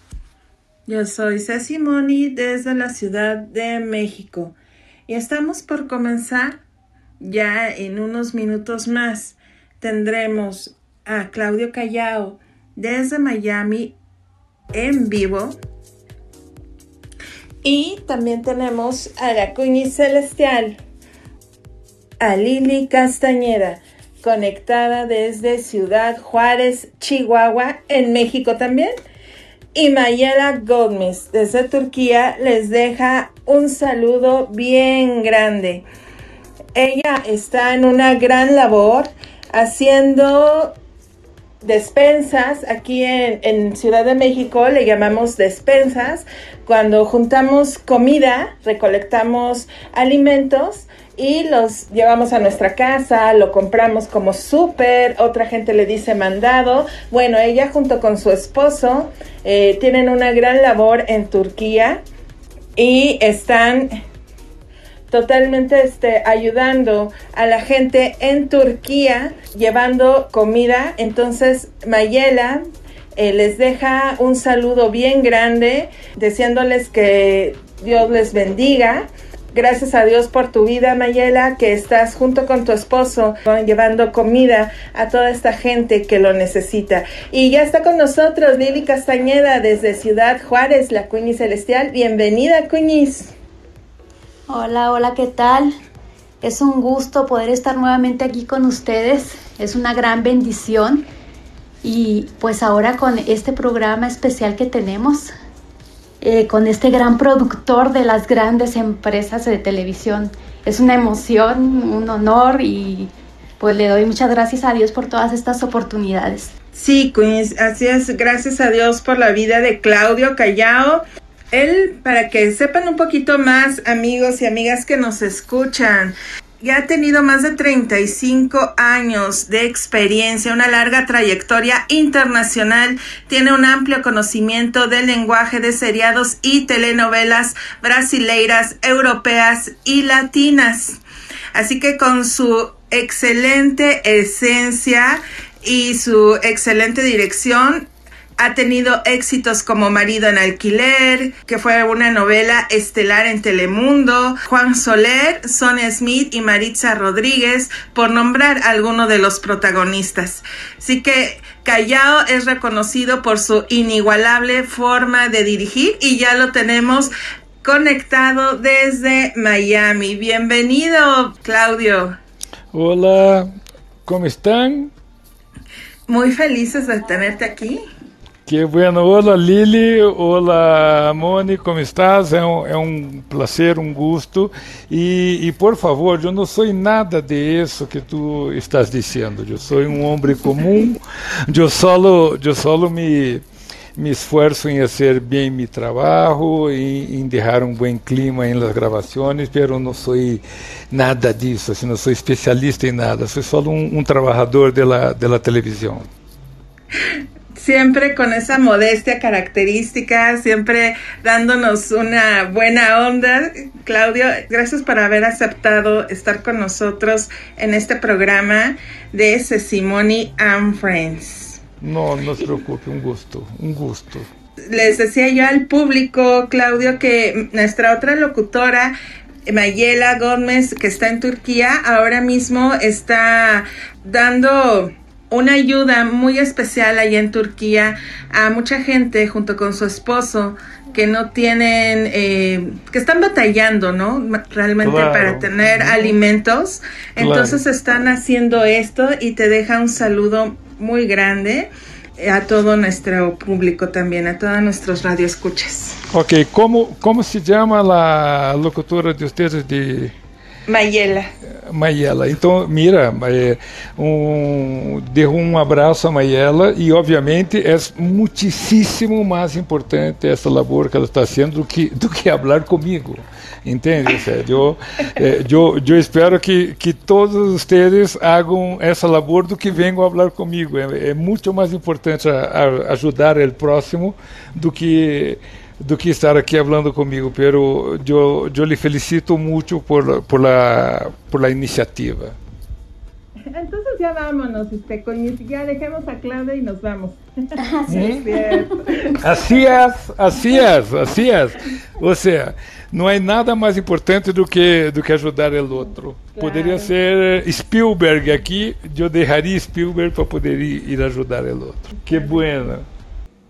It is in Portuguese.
Yo soy Ceci Moni desde la Ciudad de México y estamos por comenzar. Ya en unos minutos más tendremos a Claudio Callao desde Miami en vivo. Y también tenemos a la Cuñi Celestial, a Lili Castañeda conectada desde Ciudad Juárez, Chihuahua, en México también. Y Mayela Gómez desde Turquía les deja un saludo bien grande. Ella está en una gran labor haciendo despensas. Aquí en, en, Ciudad de México le llamamos despensas. Cuando juntamos comida, recolectamos alimentos y los llevamos a nuestra casa, lo compramos como súper, otra gente le dice mandado. Bueno, ella junto con su esposo eh, tienen una gran labor en Turquía y están totalmente este, ayudando a la gente en Turquía llevando comida. Entonces, Mayela eh, les deja un saludo bien grande, deseándoles que Dios les bendiga Gracias a Dios por tu vida, Mayela, que estás junto con tu esposo llevando comida a toda esta gente que lo necesita. Y ya está con nosotros Lili Castañeda desde Ciudad Juárez, la Cuñiz Celestial. Bienvenida, Cuñiz. Hola, hola, ¿qué tal? Es un gusto poder estar nuevamente aquí con ustedes. Es una gran bendición. Y pues ahora con este programa especial que tenemos, eh, con este gran productor de las grandes empresas de televisión. Es una emoción, un honor y pues le doy muchas gracias a Dios por todas estas oportunidades. Sí, Queens, así es, gracias a Dios por la vida de Claudio Callao. Él, para que sepan un poquito más, amigos y amigas que nos escuchan, ya ha tenido más de 35 años de experiencia, una larga trayectoria internacional, tiene un amplio conocimiento del lenguaje de seriados y telenovelas brasileiras, europeas y latinas. Así que con su excelente esencia y su excelente dirección, ha tenido éxitos como Marido en Alquiler, que fue una novela estelar en Telemundo, Juan Soler, Sonia Smith y Maritza Rodríguez, por nombrar algunos de los protagonistas. Así que Callao es reconocido por su inigualable forma de dirigir y ya lo tenemos conectado desde Miami. Bienvenido, Claudio. Hola, ¿cómo están? Muy felices de tenerte aquí. Que bueno, olá Lili, olá Moni, como estás? É um, é um prazer, um gosto. E, e, por favor, eu não sou nada disso que tu estás dizendo. Eu sou um homem comum, eu solo, eu solo me, me esforço em fazer bem meu trabalho, em, em deixar um bom clima em las gravações, mas não sou nada disso, assim, não sou especialista em nada, sou só um, um trabalhador da televisão. siempre con esa modestia característica, siempre dándonos una buena onda. Claudio, gracias por haber aceptado estar con nosotros en este programa de Sesimony and Friends. No, no se preocupe, un gusto, un gusto. Les decía yo al público, Claudio, que nuestra otra locutora Mayela Gómez, que está en Turquía, ahora mismo está dando una ayuda muy especial allá en Turquía a mucha gente junto con su esposo que no tienen, eh, que están batallando, ¿no? Realmente para tener alimentos. Entonces están haciendo esto y te deja un saludo muy grande a todo nuestro público también, a todos nuestros radioescuchas. Ok, ¿cómo, cómo se llama la locutora de ustedes de Mayela. Mayela. Então, Mira, é, um, um abraço a Mayela e, obviamente, é muitíssimo mais importante essa labor que ela está fazendo do que, do que falar comigo. Entende? Eu, é, eu, eu espero que, que todos vocês hagam essa labor do que venham a falar comigo. É, é muito mais importante a, a ajudar o próximo do que do que estar aqui falando comigo, pero eu, eu lhe felicito muito por, por, la, por la iniciativa. entonces ya vámonos, este, ya dejemos a Claudia y nos vamos. Así es. Así es, así es, así es. O sea, não há nada mais importante do que do que ajudar o outro. Claro. Poderia ser Spielberg aqui, eu deixaria Spielberg para poder ir, ir ajudar o outro. Que bueno.